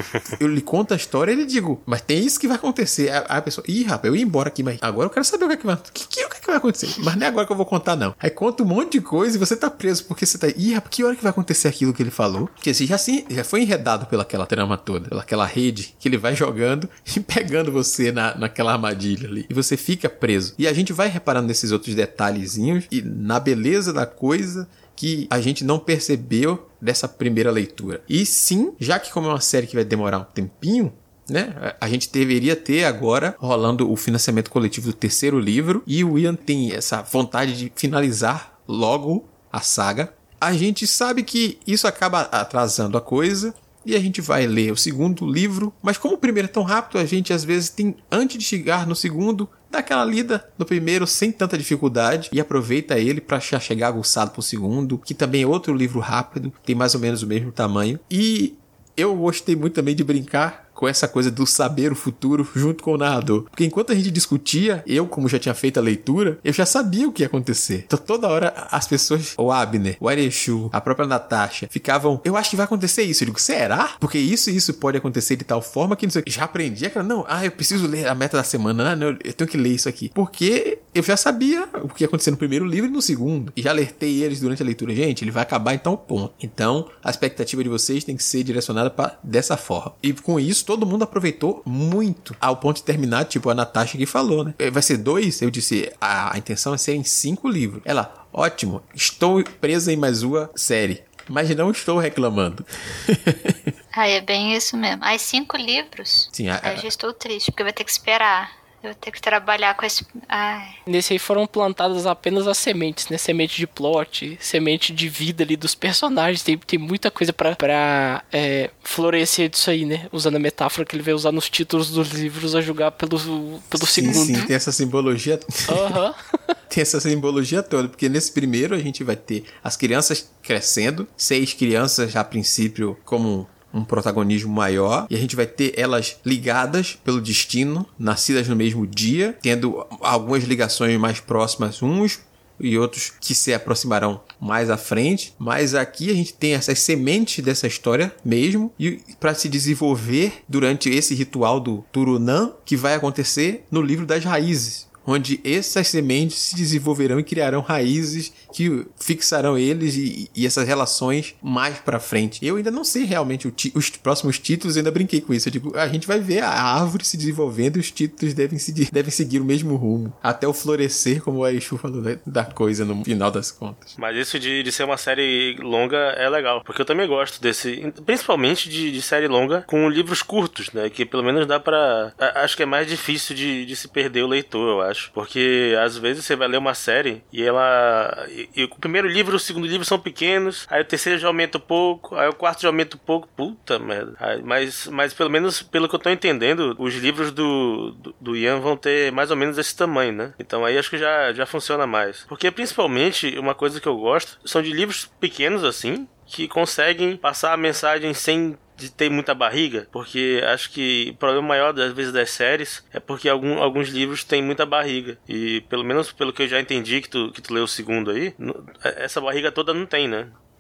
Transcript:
eu lhe conto a história e ele digo, mas tem isso que vai acontecer. Aí a pessoa, ih, rapaz, eu ia embora aqui, mas agora eu quero saber o que é que vai, que, que, o que, é que vai acontecer. Mas não é agora que eu vou contar, não. Aí conta um monte de coisa e você tá preso porque você tá, ih, rapaz, que hora que vai acontecer aquilo que ele falou? Porque você já, assim, já foi enredado pelaquela trama toda, pelaquela rede que ele vai jogando e pegando você na, naquela armadilha ali. E você fica preso. E a gente vai reparando nesses outros detalhezinhos e na beleza da coisa que a gente não percebeu dessa primeira leitura. E sim, já que como é uma série que vai demorar um tempinho, né? A gente deveria ter agora rolando o financiamento coletivo do terceiro livro e o Ian tem essa vontade de finalizar logo a saga. A gente sabe que isso acaba atrasando a coisa e a gente vai ler o segundo livro, mas como o primeiro é tão rápido, a gente às vezes tem antes de chegar no segundo dá aquela lida no primeiro sem tanta dificuldade e aproveita ele para chegar aguçado pro segundo, que também é outro livro rápido, tem mais ou menos o mesmo tamanho. E eu gostei muito também de brincar com essa coisa do saber o futuro junto com o narrador. Porque enquanto a gente discutia, eu, como já tinha feito a leitura, eu já sabia o que ia acontecer. Então toda hora as pessoas, o Abner, o Arechu, a própria Natasha, ficavam, eu acho que vai acontecer isso. Eu digo, será? Porque isso e isso pode acontecer de tal forma que não sei Já aprendi aquela, não, ah, eu preciso ler a meta da semana, ah, não, eu tenho que ler isso aqui. Porque eu já sabia o que ia acontecer no primeiro livro e no segundo. E já alertei eles durante a leitura. Gente, ele vai acabar em tal ponto. Então, a expectativa de vocês tem que ser direcionada para dessa forma. E com isso, todo mundo aproveitou muito ao ponto de terminar, tipo a Natasha que falou, né? Vai ser dois? Eu disse, a, a intenção é ser em cinco livros. Ela, ótimo, estou presa em mais uma série mas não estou reclamando. ah, é bem isso mesmo. Aí cinco livros? Sim, a, a... já estou triste, porque vai ter que esperar. Eu vou ter que trabalhar com esse. Ai. Nesse aí foram plantadas apenas as sementes, né? Semente de plot, semente de vida ali dos personagens. Tem, tem muita coisa pra, pra é, florescer disso aí, né? Usando a metáfora que ele vai usar nos títulos dos livros a julgar pelo, pelo sim, segundo. Sim, tem essa simbologia. Aham. tem essa simbologia toda, porque nesse primeiro a gente vai ter as crianças crescendo, seis crianças a princípio como um protagonismo maior e a gente vai ter elas ligadas pelo destino, nascidas no mesmo dia, tendo algumas ligações mais próximas uns e outros que se aproximarão mais à frente, mas aqui a gente tem essas sementes dessa história mesmo e para se desenvolver durante esse ritual do Turunã que vai acontecer no livro das raízes, onde essas sementes se desenvolverão e criarão raízes que fixarão eles e, e essas relações mais para frente. Eu ainda não sei realmente os próximos títulos, ainda brinquei com isso. Eu digo, a gente vai ver a árvore se desenvolvendo e os títulos devem seguir, devem seguir o mesmo rumo, até o florescer, como o Aishu falou da coisa no final das contas. Mas isso de, de ser uma série longa é legal, porque eu também gosto desse, principalmente de, de série longa com livros curtos, né? Que pelo menos dá para Acho que é mais difícil de, de se perder o leitor, eu acho. Porque às vezes você vai ler uma série e ela e, o primeiro livro e o segundo livro são pequenos, aí o terceiro já aumenta um pouco, aí o quarto já aumenta um pouco. Puta merda. Aí, mas, mas pelo menos pelo que eu tô entendendo, os livros do, do, do, Ian vão ter mais ou menos esse tamanho, né? Então aí acho que já, já funciona mais. Porque principalmente uma coisa que eu gosto são de livros pequenos assim, que conseguem passar a mensagem sem de ter muita barriga, porque acho que o problema maior das vezes das séries é porque algum, alguns livros têm muita barriga. E pelo menos pelo que eu já entendi que tu, que tu leu o segundo aí, essa barriga toda não tem, né?